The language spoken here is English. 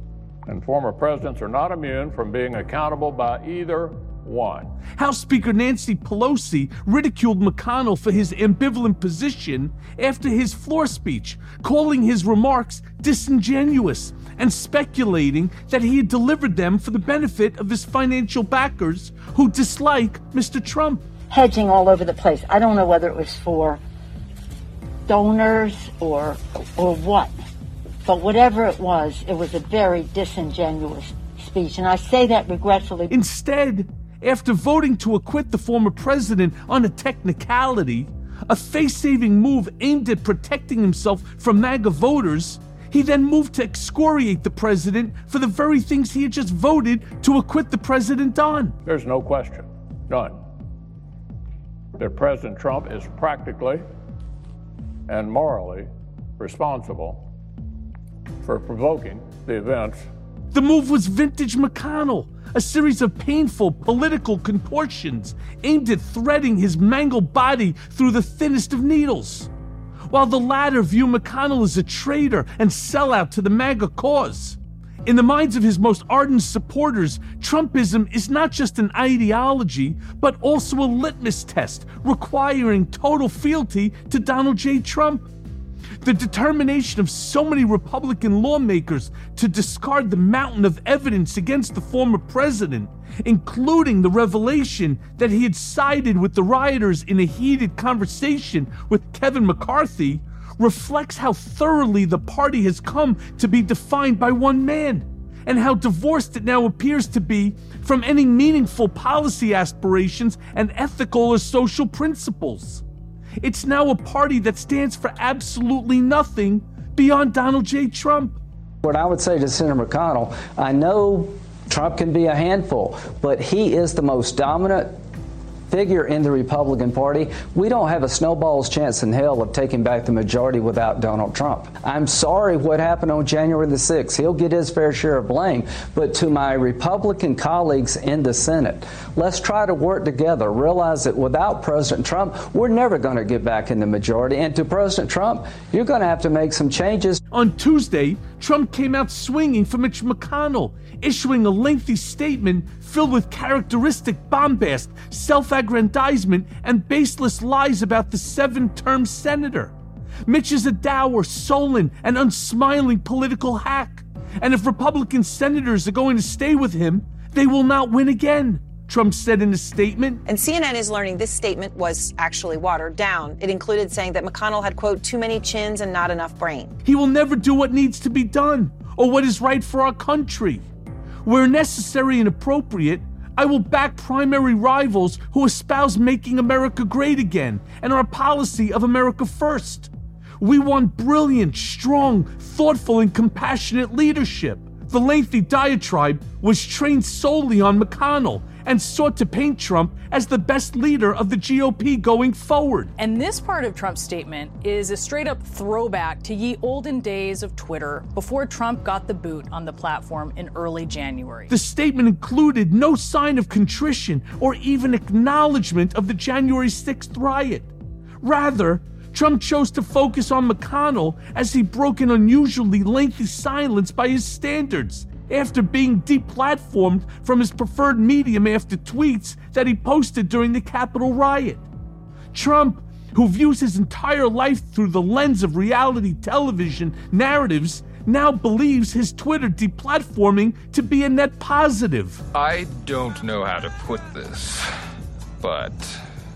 And former presidents are not immune from being accountable by either one. House Speaker Nancy Pelosi ridiculed McConnell for his ambivalent position after his floor speech, calling his remarks disingenuous and speculating that he had delivered them for the benefit of his financial backers who dislike Mr. Trump. Hedging all over the place. I don't know whether it was for donors or or what. But whatever it was, it was a very disingenuous speech. And I say that regretfully. Instead, after voting to acquit the former president on a technicality, a face saving move aimed at protecting himself from MAGA voters, he then moved to excoriate the president for the very things he had just voted to acquit the president on. There's no question, none, that President Trump is practically and morally responsible for provoking the events. The move was vintage McConnell, a series of painful political contortions aimed at threading his mangled body through the thinnest of needles. While the latter view McConnell as a traitor and sellout to the MAGA cause. In the minds of his most ardent supporters, Trumpism is not just an ideology, but also a litmus test requiring total fealty to Donald J. Trump. The determination of so many Republican lawmakers to discard the mountain of evidence against the former president, including the revelation that he had sided with the rioters in a heated conversation with Kevin McCarthy, reflects how thoroughly the party has come to be defined by one man and how divorced it now appears to be from any meaningful policy aspirations and ethical or social principles. It's now a party that stands for absolutely nothing beyond Donald J. Trump. What I would say to Senator McConnell, I know Trump can be a handful, but he is the most dominant figure in the Republican Party, we don't have a snowball's chance in hell of taking back the majority without Donald Trump. I'm sorry what happened on January the 6th. He'll get his fair share of blame. But to my Republican colleagues in the Senate, let's try to work together. Realize that without President Trump, we're never going to get back in the majority. And to President Trump, you're going to have to make some changes. On Tuesday, Trump came out swinging for Mitch McConnell, issuing a lengthy statement filled with characteristic bombast, self aggrandizement, and baseless lies about the seven term senator. Mitch is a dour, sullen, and unsmiling political hack. And if Republican senators are going to stay with him, they will not win again. Trump said in a statement. And CNN is learning this statement was actually watered down. It included saying that McConnell had, quote, too many chins and not enough brain. He will never do what needs to be done or what is right for our country. Where necessary and appropriate, I will back primary rivals who espouse making America great again and our policy of America first. We want brilliant, strong, thoughtful, and compassionate leadership. The lengthy diatribe was trained solely on McConnell and sought to paint Trump as the best leader of the GOP going forward. And this part of Trump's statement is a straight up throwback to ye olden days of Twitter before Trump got the boot on the platform in early January. The statement included no sign of contrition or even acknowledgement of the January 6th riot. Rather, Trump chose to focus on McConnell as he broke an unusually lengthy silence by his standards after being deplatformed from his preferred medium after tweets that he posted during the Capitol riot. Trump, who views his entire life through the lens of reality television narratives, now believes his Twitter deplatforming to be a net positive. I don't know how to put this, but